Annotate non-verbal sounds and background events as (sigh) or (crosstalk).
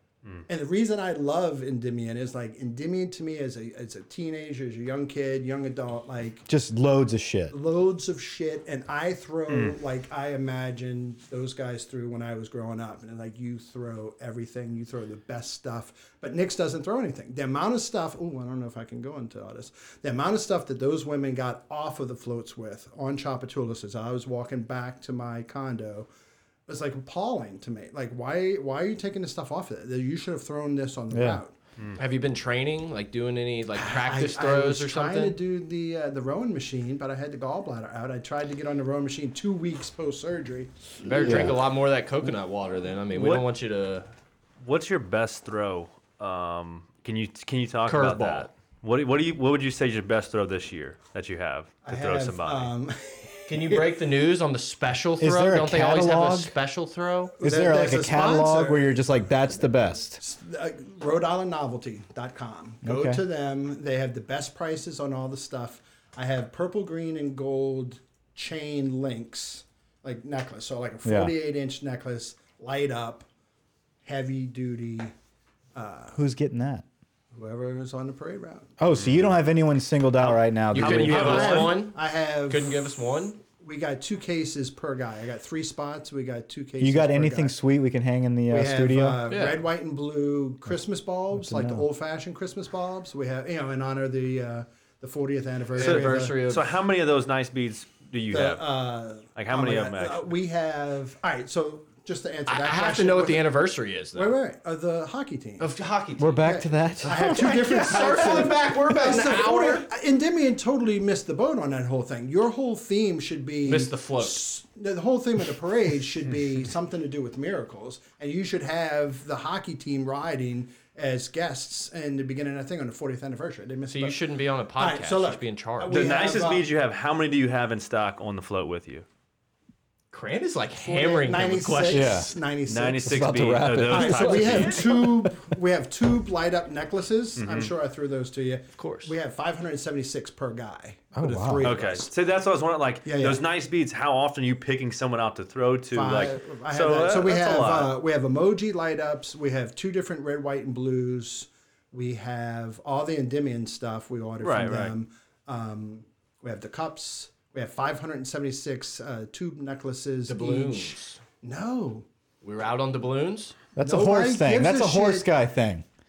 Hmm. And the reason I love Endymion is like Endymion to me as a as a teenager, as a young kid, young adult, like Just loads of shit. loads of shit. And I throw like I imagine those guys threw when I was growing up. And like you throw everything, you throw the best stuff. But Knicks doesn't throw anything. The amount of stuff, oh, I don't know if I can go into all this. The amount of stuff that those women got off of the floats with on Chapatulas as I was walking back to my condo was like appalling to me. Like why why are you taking this stuff off of it? You should have thrown this on the Yeah. route. Have you been training, like doing any like practice I, I throws was or trying something? to do the uh, the rowing machine, but I had the gallbladder out. I tried to get on the rowing machine two weeks post surgery. Better drink a lot more of that coconut water then. I mean, we What- don't want you to. What's your best throw? Um, can you can you talk about Curveball. that? What do- what do you what would you say is your best throw this year that you have to I throw have, somebody? Um, (laughs) Can you break the news on the special throw? Is there a don't they always have a catalog? special throw? Is There- there like a there's a catalog sponsor. where you're just like, that's the best? uh, Rhode Island Novelty.com. Go Okay. to them. They have the best prices on all the stuff. I have purple, green, and gold chain links, like necklace. So like a Yeah. 48 inch necklace, light up, heavy duty. Who's getting that? Whoever is on the parade route. Oh, so you don't have anyone singled out right now. You that couldn't many give do you us have? one. I have. Couldn't give us one. We got two cases per guy. I got three spots. We got two cases. you got per anything guy. sweet we can hang in the uh, We have studio? uh, Yeah. red, white, and blue Christmas bulbs, like the know. old-fashioned Christmas bulbs. We have, you know, in honor of the uh, the 40th anniversary. of the- Anniversary of. so how many of those nice beads do you the, have? uh, Like, how oh many my of God, them uh, actually- we have. All right, so just to answer that I question, have to know what the wait, anniversary is. Though. wait, wait, uh, the hockey team. Of hockey. Team. We're back to that. I have two different sets of- Circling back. We're about an So, hour. Endymion totally missed the boat on that whole thing. Your whole theme should be Missed the float. S- The whole theme of the parade (laughs) should be something to do with miracles, and you should have the hockey team riding as guests in the beginning. I think on the 40th anniversary, they missed. So the you boat. shouldn't be on a podcast. right, so you look, should be in charge. the we have, nicest uh, beads you have. How many do you have in stock on the float with you? Grant is like hammering him with 96, questions. Yeah. 96. Ninety six about to beads. wrap of it. those All right, types so of we beads. have two. We have two light up necklaces. I'm sure I threw those to you. Of course. We have 576 per guy. for the wow. three of Okay, us. so that's what I was wondering. Like yeah. those nice beads, how often are you picking someone out to throw to? like, Five- I have so, that. uh, so we that's a have lot. uh, we have emoji light ups. We have two different red, white, and blues. We have all the Endymion stuff we ordered Right, from right. them. Um, we have the cups. We have 576 uh, tube necklaces each. Balloons. No, We were out on doubloons. That's a Nobody horse thing. gives That's a a horse shit. guy thing.